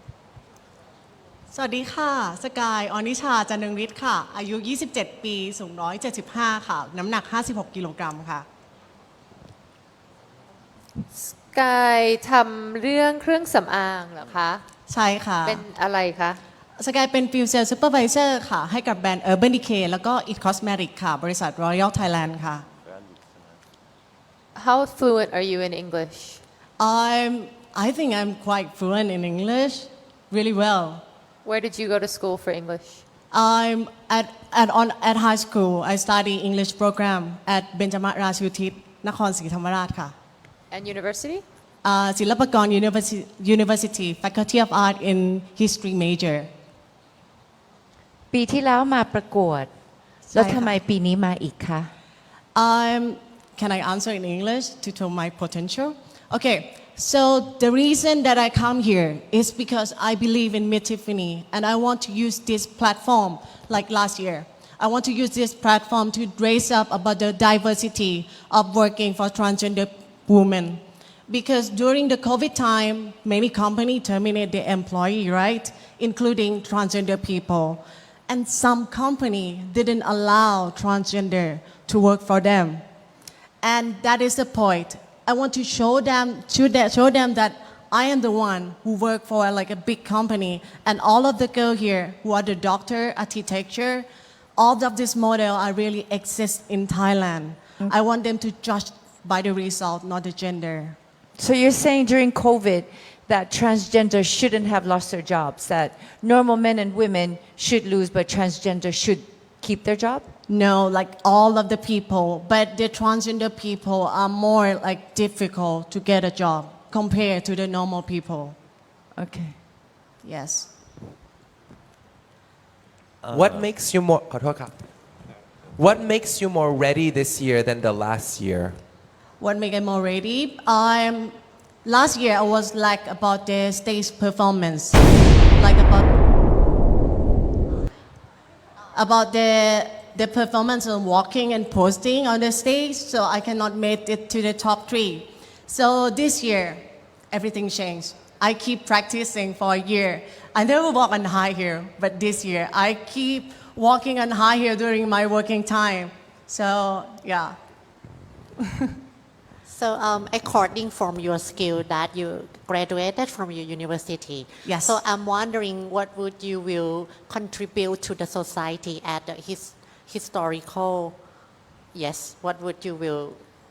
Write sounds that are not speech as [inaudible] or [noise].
วัสดีค่ะ สกายออนิชา จันนึงฤทธิ์ค่ะ อายุ 27 ปี สูง 175 ค่ะ น้ำหนัก 56 กิโลกรัมค่ะกายทำเรื่องเครื่องสำอางเหรอคะ ใช่ค่ะ เป็นอะไรคะ สกายเป็นฟิวเซลซูเปอร์วิเซอร์ค่ะ ให้กับแบรนด์ Urban Decay แล้วก็ It Cosmetic ค่ะ บริษัท Royal Thailand ค่ะ How fluent are you in English I'm I think I'm quite fluent in English really well Where did you go to school for English? I'm at, at, on, at high school. I study English program at Benjamin Rasutit, Nakhon Sri Thamarat. And university? Uh, Silapakorn University, University, Faculty of Art in History major. ปีที่แล้วมาประกวด แล้วทำไมปีนี้มาอีกคะ Um, can I answer in English to, show my potential? Okay, so the reason that I come here is because I believe in Mid Tiffany and I want to use this platform like last year. I want to use this platform to raise up about the diversity of working for transgender women. Because during the COVID time, many companies terminate their employee, right? Including transgender people. And some company didn't allow transgender to work for them. And that is the point. I want to show them, them, show them that I am the one who work for like a big company, and all of the girl here who are the doctor, architecture, all of this model are really exist in Thailand. Mm-hmm. I want them to judge by the result, not the gender. So you're saying during COVID that transgender shouldn't have lost their jobs, that normal men and women should lose, but transgender should keep their job? No, like all of the people, but the transgender people are more like difficult to get a job compared to the normal people. Okay. Yes. Uh, what makes you more What makes you more ready this year than the last year? What make it more ready? I'm last year I was like about the stage performance, like about about the the performance of walking and posting on the stage. So I cannot make it to the top three. So this year, everything changed. I keep practicing for a year. I never walk on high heel, but this year I keep walking on high heel during my working time. So yeah. [laughs] So, um, according from your skill that you graduated from your university. Yes. So, I'm wondering what would you will contribute to the society at the his, historical. Yes. What would you will